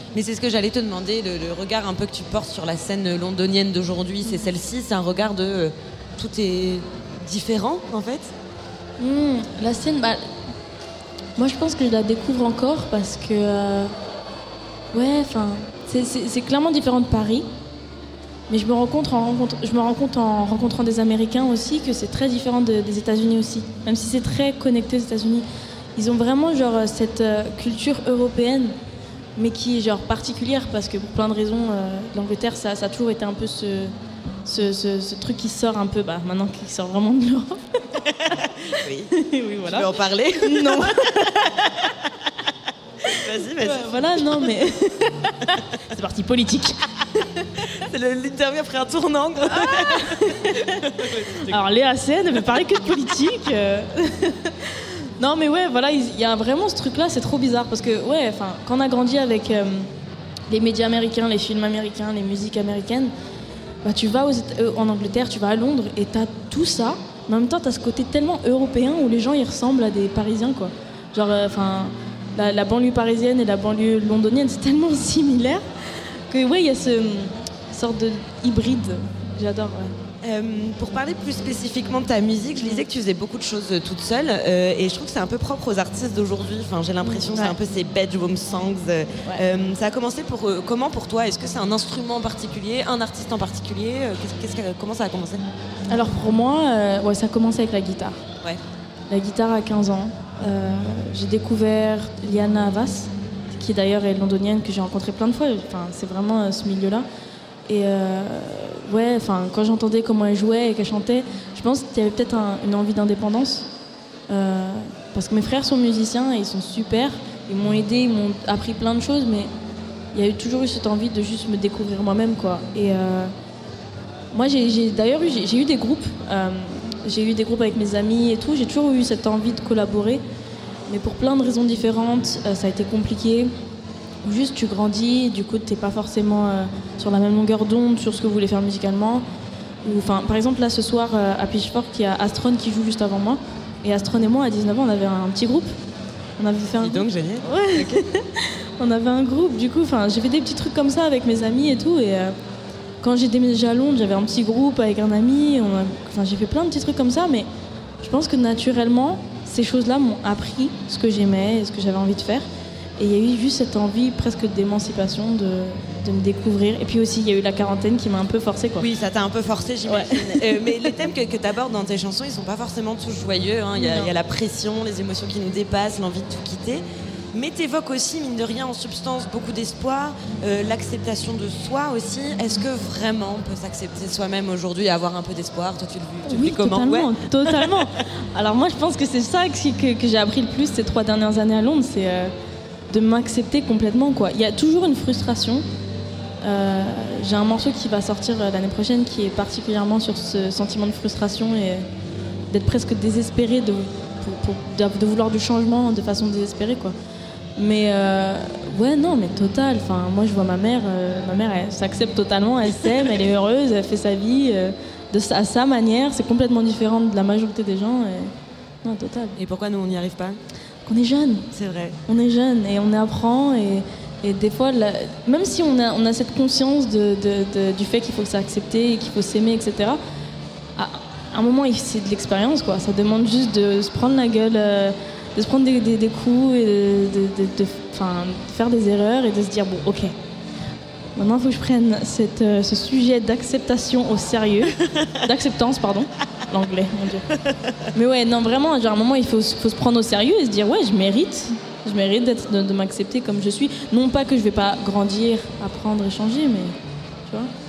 Mais c'est ce que j'allais te demander, le, le regard un peu que tu portes sur la scène londonienne d'aujourd'hui, c'est celle-ci, c'est un regard de euh, tout est différent en fait? Hmm, la scène, bah, moi je pense que je la découvre encore parce que, euh, ouais, enfin, c'est- clairement différent de Paris. Mais je me rends compte en, rencontre- je me rends compte en rencontrant des Américains aussi que c'est très différent de- des États-Unis aussi. Même si c'est très connecté aux États-Unis, ils ont vraiment genre cette euh, culture européenne, mais qui est genre particulière parce que pour plein de raisons, euh, l'Angleterre ça, ça a toujours été un peu ce, ce, ce- ce truc qui sort un peu, bah, maintenant qui sort vraiment de l'Europe. Oui. oui, Tu veux en parler? Non. Vas-y, vas-y. Ouais, voilà, non, mais. c'est parti politique. C'est L'interview après un tournant. Alors, Léa Sen ne veut parler que de politique. Euh. non, mais ouais, voilà, il y a vraiment ce truc-là, c'est trop bizarre. Parce que, ouais, enfin, quand on a grandi avec euh, les médias américains, les films américains, les musiques américaines, bah, tu vas euh, en Angleterre, tu vas à Londres et t'as tout ça. Mais en même temps, t'as ce côté tellement européen où les gens ils ressemblent à des Parisiens, quoi. Genre, enfin, la, la banlieue parisienne et la banlieue londonienne, c'est tellement similaire que, ouais, il y a ce sorte de hybride. J'adore, ouais. Euh, pour parler plus spécifiquement de ta musique, je disais que tu faisais beaucoup de choses euh, toute seule euh, et je trouve que c'est un peu propre aux artistes d'aujourd'hui. Enfin, j'ai l'impression que c'est un peu ces bedroom songs. Ouais. ça a commencé pour comment pour toi? Est-ce que c'est un instrument en particulier, un artiste en particulier? Qu'est-ce- qu'est-ce que- Comment ça a commencé? Alors pour moi, ouais, ça a commencé avec la guitare. Ouais. La guitare à 15 ans. J'ai découvert Liana Havas, qui d'ailleurs est londonienne, que j'ai rencontrée plein de fois. Enfin, c'est vraiment ce milieu-là. Et euh, ouais, enfin, quand j'entendais comment elle jouait et qu'elle chantait, je pense qu'il y avait peut-être un- une envie d'indépendance. Euh, parce que mes frères sont musiciens et ils sont super. Ils m'ont aidé, ils m'ont appris plein de choses, mais il y a eu toujours eu cette envie de juste me découvrir moi-même, quoi. Et euh, moi, j'ai d'ailleurs eu, j'ai eu des groupes. j'ai eu des groupes avec mes amis et tout. J'ai toujours eu cette envie de collaborer. Mais pour plein de raisons différentes, ça a été compliqué. Ou Juste, tu grandis, du coup, tu n'es pas forcément euh, sur la même longueur d'onde sur ce que vous voulez faire musicalement. Ou, par exemple, là, ce soir, euh, à Pitchfork, il y a Astron qui joue juste avant moi. Et Astron et moi, à 19 ans, on avait un petit groupe. On avait fait un Dis donc, génial. Ouais. on avait un groupe, du coup, j'ai fait des petits trucs comme ça avec mes amis et tout. Et euh, quand j'ai déménagé à Londres, j'avais un petit groupe avec un ami. Enfin, j'ai fait plein de petits trucs comme ça, mais je pense que naturellement, ces choses-là m'ont appris ce que j'aimais et ce que j'avais envie de faire. Et il y a eu juste cette envie presque d'émancipation, de, de me découvrir. Et puis aussi, il y a eu la quarantaine qui m'a un peu forcée, quoi. Oui, ça t'a un peu forcé, j'imagine. Euh, mais les thèmes que, que tu abordes dans tes chansons, ils sont pas forcément tous joyeux. hein. Il y, a- Non. il y a la pression, les émotions qui nous dépassent, l'envie de tout quitter. Mais tu évoques aussi, mine de rien, en substance, beaucoup d'espoir, euh, l'acceptation de soi aussi. Est-ce que vraiment on peut s'accepter soi-même aujourd'hui et avoir un peu d'espoir? Toi, tu le, tu le Oui, vis comment? Totalement, Ouais. totalement. Alors moi, je pense que c'est ça que, que- que j'ai appris le plus ces trois dernières années à Londres, c'est euh, de m'accepter complètement. Quoi. Il y a toujours une frustration. Euh, j'ai un morceau qui va sortir euh, l'année prochaine qui est particulièrement sur ce sentiment de frustration et d'être presque désespéré de, de, vouloir du changement de façon désespérée. Quoi. Mais euh, ouais, non, mais total. Enfin, moi, je vois ma mère. euh, ma mère, elle s'accepte totalement. Elle s'aime, elle est heureuse, elle fait sa vie euh, de à sa manière. C'est complètement différent de la majorité des gens. Non, total. Et pourquoi nous, on n'y arrive pas? On est jeune. C'est vrai. On est jeune et on apprend. Et, et des fois, même si on a, on a cette conscience de, de- de- du fait qu'il faut s'accepter et qu'il faut s'aimer, etc., à un moment, c'est de l'expérience. quoi. Ça demande juste de se prendre la gueule. euh, de se prendre des, des- des coups et de faire des erreurs et de se dire bon ok maintenant il faut que je prenne cette, euh, ce sujet d'acceptation au sérieux. D'acceptance pardon. L'anglais mon dieu. Mais ouais non vraiment genre à un moment il faut, se- faut se prendre au sérieux et se dire ouais je mérite. Je mérite d'être de, de m'accepter comme je suis. Non pas que je vais pas grandir apprendre et changer mais tu vois